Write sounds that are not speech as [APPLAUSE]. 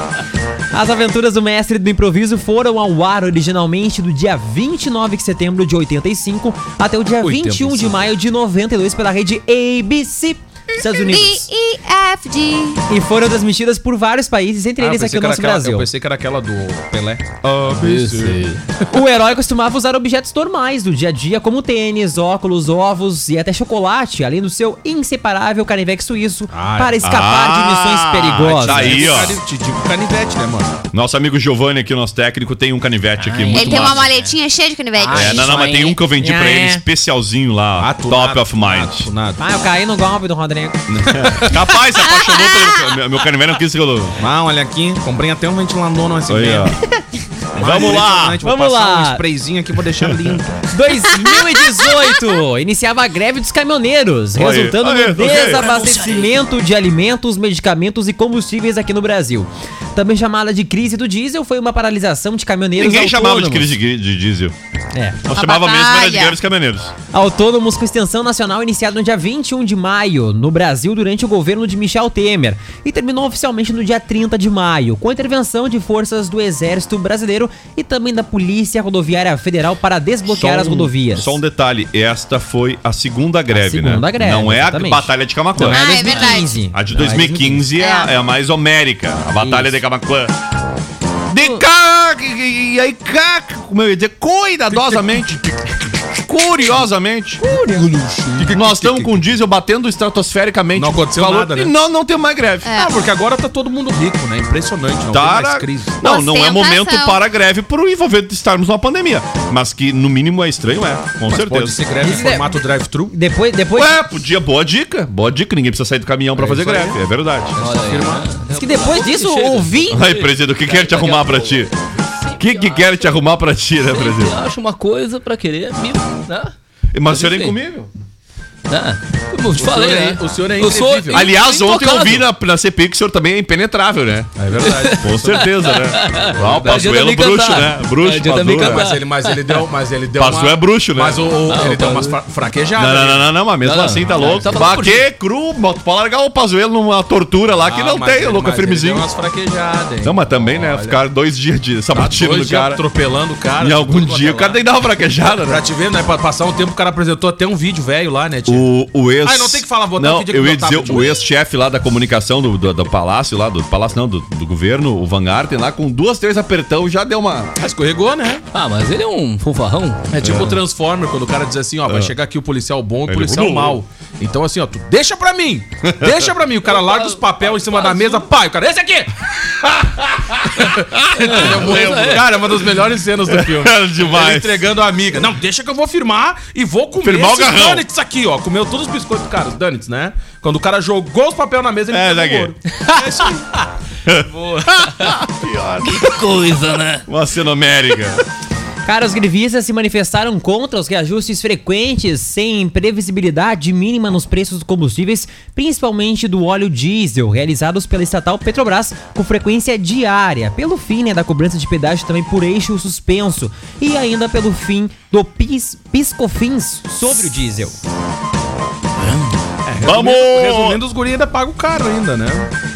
As aventuras do mestre do improviso foram ao ar originalmente do dia 29 de setembro de 85 até o dia 21 de maio de 92 pela rede ABC. Estados D, Unidos. E, F, G. E foram transmitidas por vários países, entre Ah, eu eles aqui pensei no que era é nosso aquela- Brasil. Eu pensei que era aquela do Pelé. Ah, O herói costumava usar objetos normais do dia a dia, como tênis, óculos, ovos e até chocolate, além do seu inseparável canivete suíço, Ai. para escapar de Ah, missões perigosas. tá aí, ó. Cani- Te digo canivete, né, mano? Nosso amigo Giovanni aqui, nosso técnico, tem um canivete aqui muito Ele tem uma massa. maletinha cheia de canivete. Ah, É, não, não, mas tem um que eu vendi pra É. ele especialzinho lá, Top of Mind. Nada. Ah, eu caí no golpe do Rodrigo. Capaz, se apaixonou pelo meu, meu canivete, não quis que eu... Ah, olha aqui, comprei até um ventilador no Aí, [LAUGHS] ó. SB. Vamos lá. Vou Vamos passar lá. um sprayzinho aqui, vou deixar limpo. [LAUGHS] 2018 iniciava a greve dos caminhoneiros, Olha aí, resultando olha aí, no ok. desabastecimento de alimentos, medicamentos e combustíveis aqui no Brasil. Também chamada de crise do diesel, foi uma paralisação de caminhoneiros Ninguém chamava de autônomos. crise de, de diesel. É. Nós A chamava mesmo era de batalha. grandes caminhoneiros. Autônomos com extensão nacional iniciado no dia 21 de maio no Brasil durante o governo de Michel Temer e terminou oficialmente no dia 30 de maio, com a intervenção de forças do Exército Brasileiro e também da Polícia Rodoviária Federal para desbloquear Só as um- rodovias. Só um detalhe, esta foi a segunda greve, né? segunda greve, Não é exatamente. a Batalha de Camacuã. Não é Ah, é 2015. A de Não é 2015 é, a- é a mais homérica, a Batalha de Camacuã. De cá, e e aí cá, como eu ia dizer, cuidadosamente, curiosamente, nós estamos com o diesel batendo estratosfericamente. Não aconteceu Valor- nada, né? E não, não tem mais greve. Ah, porque agora tá todo mundo rico, né? Impressionante, não tem mais Tara... crise. Não, não é Ostentação. momento para a greve por envolver estarmos numa pandemia. Mas que no mínimo é estranho, é. Com Mas pode certeza. ser greve em Isso é- formato drive-thru. Depois, depois, Ué, podia, boa dica. Boa dica, ninguém precisa sair do caminhão pra É fazer isso aí. greve, é verdade. diz que depois disso, o Vim Ai, presídio, o que quer te arrumar pra ti? O que, que quer te arrumar pra ti, né, Sempre presídio? acho uma coisa pra querer me. Né? Mas o senhor é Enfim. incomível. Né? Como eu te falei, senhor é- né? o senhor é Eu sou incrível. in- Aliás, ontem eu intocável. vi na, na CPI que o senhor também é impenetrável, né? É verdade. Com certeza, né? Ah, o Não adianta Pazuello nem bruxo, né? cantar. Bruxo, né? Não adianta nem Pazuello. cantar. Mas ele, mas ele deu, mas ele deu Passou é bruxo, né? Mas o, o- ele deu umas fra- Não, fraquejadas. não, não, né? não, não, mas mesmo Não, não, assim tá não, louco. tá falando por Baquê cru, bota pra largar o Pazuello numa tortura lá que Ah, não mas tem, ele- o louco é mas ele firmezinho. Deu umas fraquejadas, hein? Não, mas também, né? Olha, Ficar dois dias né? de tá sabatino dois do dias cara. atropelando o cara. E de algum tudo quanto dia é o cara lado. tem que dar uma fraquejada, né? Pra te ver, né? Pra passar um tempo, o cara apresentou até um vídeo velho lá, né? tio? O, o ex. Ah, não tem que falar, votar, Não, que dia que um eu ia votar, dizer, futebol. o ex-chefe lá da comunicação do, do, do palácio, lá do palácio não, do, do governo, o Van Garten, lá com duas, três apertão, já deu uma. Escorregou, né? Ah, mas ele é um fofarrão. É tipo o É. Transformer, quando o cara diz assim, ó, vai É. chegar aqui o policial bom e o Ele- policial mau. Então assim, ó, tu deixa pra mim! Deixa pra mim! O cara larga os papéis em cima da mesa, pai, o cara, esse aqui! Eu lembro. Cara, é uma das melhores cenas do filme. É demais. Ele entregando a amiga. Não, deixa que eu vou firmar e vou comer Firmar o garrão. donuts aqui, ó. Comeu todos os biscoitos, cara, os donuts, né? Quando o cara jogou os papéis na mesa, ele É, daqui. ouro. É isso aí. Boa. Pior. coisa, né? [LAUGHS] Uma cenomérica. Cara, os grevistas se manifestaram contra os reajustes frequentes, sem previsibilidade mínima nos preços dos combustíveis, principalmente do óleo diesel, realizados pela estatal Petrobras com frequência diária, pelo fim né, da cobrança de pedágio também por eixo suspenso e ainda pelo fim do pis, piscofins sobre o diesel. Vamos! Resumindo, os guris ainda pagam caro ainda, né?